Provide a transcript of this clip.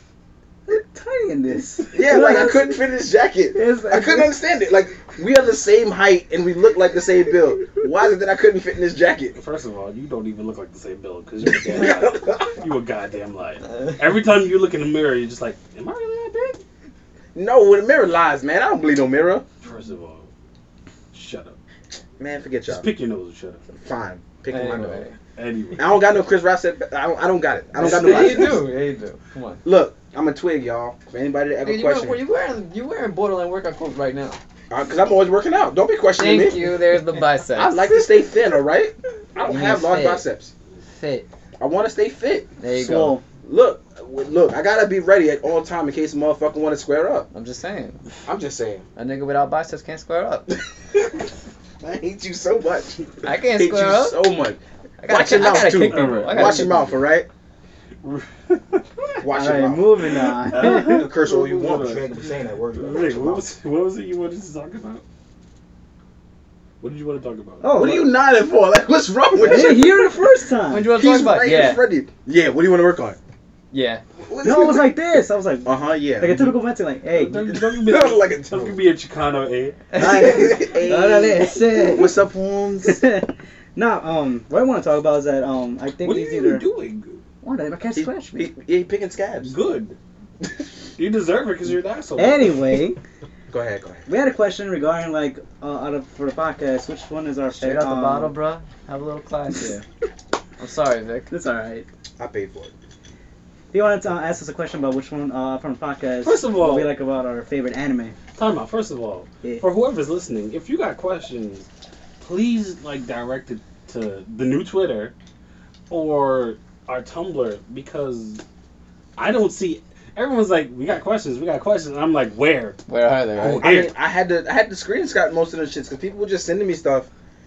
I'm tiny in this. Yeah, like I couldn't fit his jacket. It's- I couldn't understand it. Like we are the same height and we look like the same build. Why is it that I couldn't fit in this jacket? First of all, you don't even look like the same build because you're a damn liar. You a goddamn liar. Every time you look in the mirror, you're just like, am I really that big? no, when the mirror lies, man. I don't believe no mirror. First of all, shut up. Man, forget y'all. Just pick your nose and shut up. Fine, pick my nose. anyway. Anyway. I don't got no Chris Rock. set- I don't. I don't got it. I don't got no. Yeah, you biceps. do. Yeah, you do. Come on. Look. Look, I'm a twig, y'all. For anybody to ever Dude, you question, wearing, you wearing you wearing borderline workout clothes right now. because I'm always working out. Don't be questioning Thank me. you. There's the biceps. I like to stay thin, all right? I don't You have large fit. biceps. fit. I want to stay fit. There you Swole. Look, look, I gotta be ready at all time in case a motherfucker want to square up. go. I'm just saying, I'm just saying. a nigga without biceps can't square up. I hate you so much. I can't hate square you up. so much. I Watch your I gotta mouth, too. kick people. I gotta Watch kick your mouth, all right? Watch All your right, mouth. moving on. You can curse all you want, but you ain't gonna be saying that word. Watch Rick, your what mouth. was, what was it you wanted to talk about? What did you want to talk about? Oh, What are you nodding for? Like, what's wrong I with didn't you? hear it the first When time. you want to talk He's about? right in yeah. front of you. Yeah, what do you want to work on? yeah. No, it was like this. I was like, Uh huh, yeah. like a typical Mexican, like, hey, Don't, don't give me Like a- don't give me a Chicano, eh? Hey. Órale, ese. What's up, Holmes? nah, um, what I want to talk about is that, um, I think What are he's you either. doing? What? I can't He, scratch he, me. he picking scabs. Good. You deserve it because you're an asshole. Anyway, Go ahead, go ahead. we had a question regarding like uh, out of for the podcast, which one is our um, Straight favorite? out the bottle, bruh. Have a little class here. I'm sorry, Vic. That's all right. I paid for it. He wanted to uh, ask us a question about which one uh, from the podcast. First of all- what we like about our favorite anime. Time out. First of all, Yeah. for whoever's listening, if you got questions, please like direct it to the new Twitter or our Tumblr because I don't see. Everyone's like, we got questions, we got questions. And I'm like, where? Where are they? Oh, right? Right? I Here. mean, I had to I had to screenshot most of the shits because people were just sending me stuff,